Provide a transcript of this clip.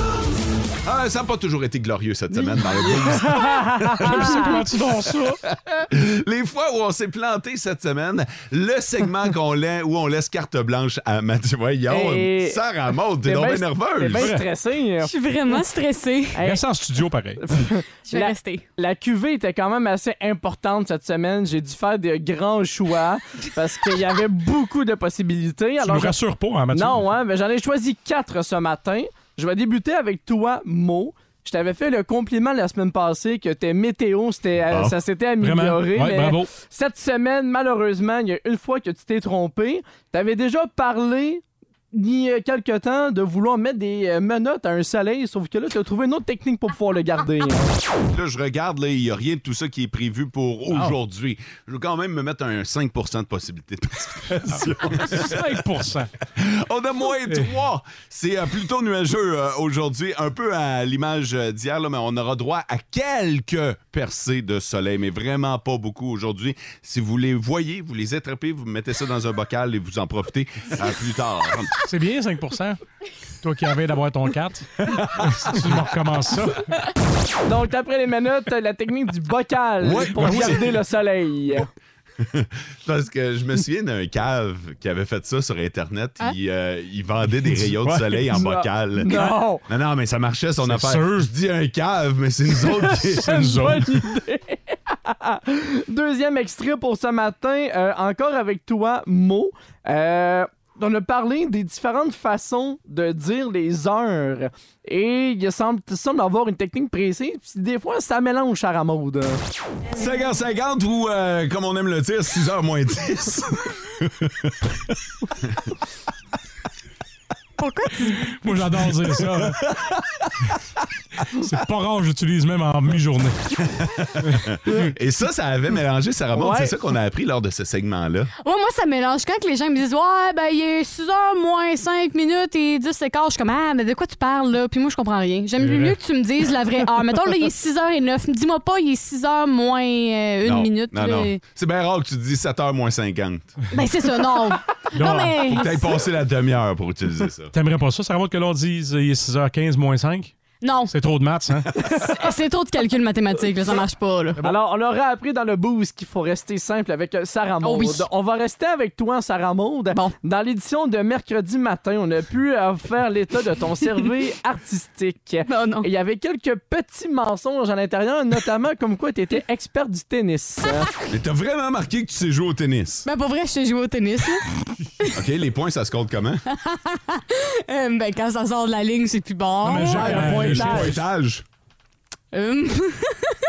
Ah, ça n'a pas toujours été glorieux cette semaine dans le boost. Je sais comment tu dors ça. Les fois où on s'est planté cette semaine, le segment qu'on l'a- où on laisse carte blanche à Mathieu. Voyons, Et- Sarah Maud, t'es donc bien T'es nerveuse. bien stressé. Je suis vraiment stressée. Hey. Reste en studio, pareil. Je vais La- rester. La cuvée était quand même assez importante cette semaine. J'ai dû faire de grands choix parce qu'il y avait beaucoup de possibilités. Tu me Alors, je- rassures pas, hein, Mathieu? non, hein, mais j'en ai choisi quatre ce matin. Je vais débuter avec toi, Mo. Je t'avais fait le compliment la semaine passée que tes météos, c'était, euh, Bon. ça s'était Ah. Vraiment? amélioré. Ouais, mais bravo. Cette semaine, malheureusement, il y a une fois que tu t'es trompé. Tu avais déjà parlé il y a quelque temps de vouloir mettre des euh, menottes à un soleil, sauf que là, tu as trouvé une autre technique pour pouvoir le garder. Là, je regarde, là, il n'y a rien de tout ça qui est prévu pour aujourd'hui. Je veux quand même me mettre un 5 de possibilité de participation. 5 On a moins 3. C'est euh, plutôt nuageux euh, aujourd'hui, un peu à l'image euh, d'hier, là, mais on aura droit à quelques percées de soleil, mais vraiment pas beaucoup aujourd'hui. Si vous les voyez, vous les attrapez, vous mettez ça dans un bocal et vous en profitez euh, plus tard. C'est bien, 5 Toi qui avais d'avoir ton 4. si tu me recommences ça. Donc, après les menottes, la technique du bocal Ouais, pour ben oui, garder c'est- le soleil. Parce que je me souviens d'un cave qui avait fait ça sur Internet. Il, euh, il vendait des rayons de Ouais. soleil en Non. bocal. Non. Non, non, mais ça marchait son C'est affaire. sûr. Je dis un cave, mais c'est nous autres qui. C'est nous autres. Bonne idée. Deuxième extrait pour ce matin, euh, encore avec toi, Mo. Euh, on a parlé des différentes façons de dire les heures. Et il semble, il semble avoir une technique précise. puis des fois, ça mélange, Sarah Maud. 5h50 ou, euh, comme on aime le dire, 6h moins 10. Moi, j'adore dire ça. là. C'est pas rare, j'utilise même en mi-journée. Et ça, ça avait mélangé Sarah Maud. Ouais. C'est ça qu'on a appris lors de ce segment-là. Ouais, moi, ça mélange. Quand que les gens me disent, ouais, ben, il est 6 h moins 5 minutes et 10 secondes, je suis comme, ah, mais de quoi tu parles, là? Puis moi, je comprends rien. J'aime C'est vrai. mieux que tu me dises la vraie heure. Mettons, là, il est 6 h et 9. Dis-moi pas, il est 6 h moins euh, une Non, minute. Non, là. non. C'est bien rare que tu dis 7h moins 50. Ben, c'est ça, non. non, Non. mais. T'as passé la demi-heure pour utiliser ça. T'aimerais pas ça? Ça remonte que l'on dise euh, il est 6h15 moins 5? Non, C'est trop de maths, hein? Eh, c'est trop de calcul mathématique, là, ça marche pas, là. Alors, on aura appris dans le boost qu'il faut rester simple avec euh, Sarah Maud. Oh oui. On va rester avec toi, Sarah Maud. Bon. Dans l'édition de mercredi matin, on a pu euh, faire l'état de ton cerveau artistique. Non, non. Et Il y avait quelques petits mensonges à l'intérieur, notamment comme quoi tu étais expert du tennis. Mais t'as vraiment marqué que tu sais jouer au tennis. Ben, pour vrai, je sais jouer au tennis, là. OK, les points, ça se compte comment? Euh, ben, quand ça sort de la ligne, c'est plus bon. Non, mais j'ai- le euh, pointage. j'ai- Pointage. Hum.